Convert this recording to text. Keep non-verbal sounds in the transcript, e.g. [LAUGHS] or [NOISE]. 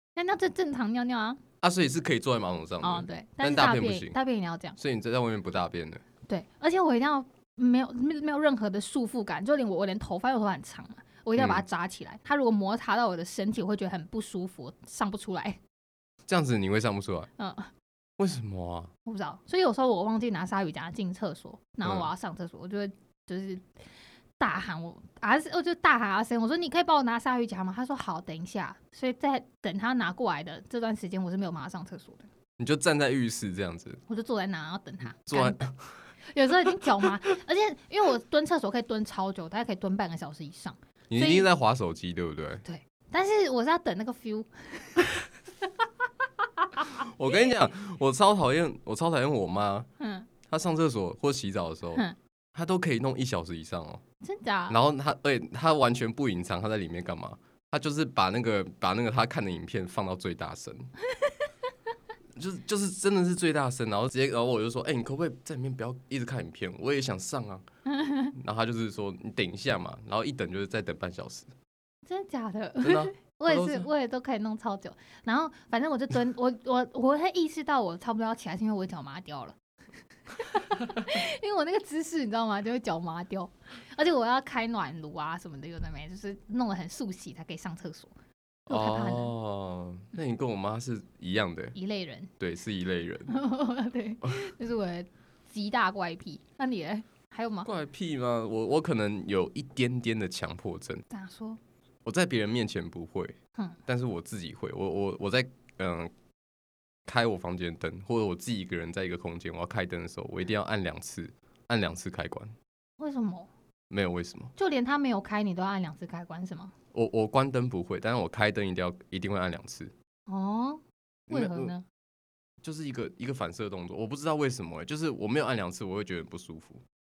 那那这正常尿尿啊？啊，所以是可以坐在马桶上的，哦，对，但但是是大大便不便行大便一定要这样。所以你在在外面不大便的。对，而且我一定要没有没没有任何的束缚感，就连我我连头发，因为我头发很长嘛，我一定要把它扎起来。它如果摩擦到我的身体，我会觉得很不舒服，上不出来。这样子你会上不出来？嗯，为什么啊？我不知道，所以有时候我忘记拿鲨鱼夹进厕所，然后嗯我要上厕所，我就会就是大喊我阿森，我就大喊阿森，我说你可以帮我拿鲨鱼夹吗？他说好，等一下。所以在等他拿过来的这段时间，我是没有马上上厕所的，你就站在浴室这样子，我就坐在那然后等他。嗯坐干在有时候已经脚麻，而且因为我蹲厕所可以蹲超久，大概可以蹲半个小时以上。你一所以定在划手机，对不对？但是我是要等那个 feel，我跟你讲，我超讨厌，我超讨厌我妈，嗯，她上厕所或洗澡的时候哼，她都可以弄一小时以上哦。真假？然后她，而且她完全不隐藏她在里面干嘛，她就是把那个把那个她看的影片放到最大声。 [LAUGHS] 就是就是真的是最大声，然后直接，然后我就说，哎、你可不可以在里面不要一直看影片？我也想上啊。然后她就是说，你等一下嘛，然后一等就是再等半小时，真假的？真的啊、我也都是是，我也都可以弄超久。然后反正我就蹲， [LAUGHS] 我我我会意识到我差不多要起来，是因为我脚麻掉了。 [LAUGHS] 因为我那个姿势，你知道吗？就会脚麻掉，而且我要开暖炉啊什么的，有的没，就是弄得很速洗才可以上厕所。我太怕冷，哦，那你跟我妈是一样的，欸一类人，对，是一类人。 [LAUGHS] 对，就是我的极大怪癖。那你嘞还有吗？怪癖吗？我我可能有一点点的强迫症，咋说？我在别人面前不会，嗯但是我自己会。我我我在嗯、开我房间灯，或者我自己一个人在一个空间，我要开灯的时候，我一定要按两次，按两次开关。为什么？没有为什么，就连他没有开，你都要按两次开关是吗？我我关灯不会，但是我开灯一定要一定会按两次。哦，为何没有？呢？就是一个一个反射动作，我不知道为什么、欸，就是我没有按两次，我会觉得很不舒服。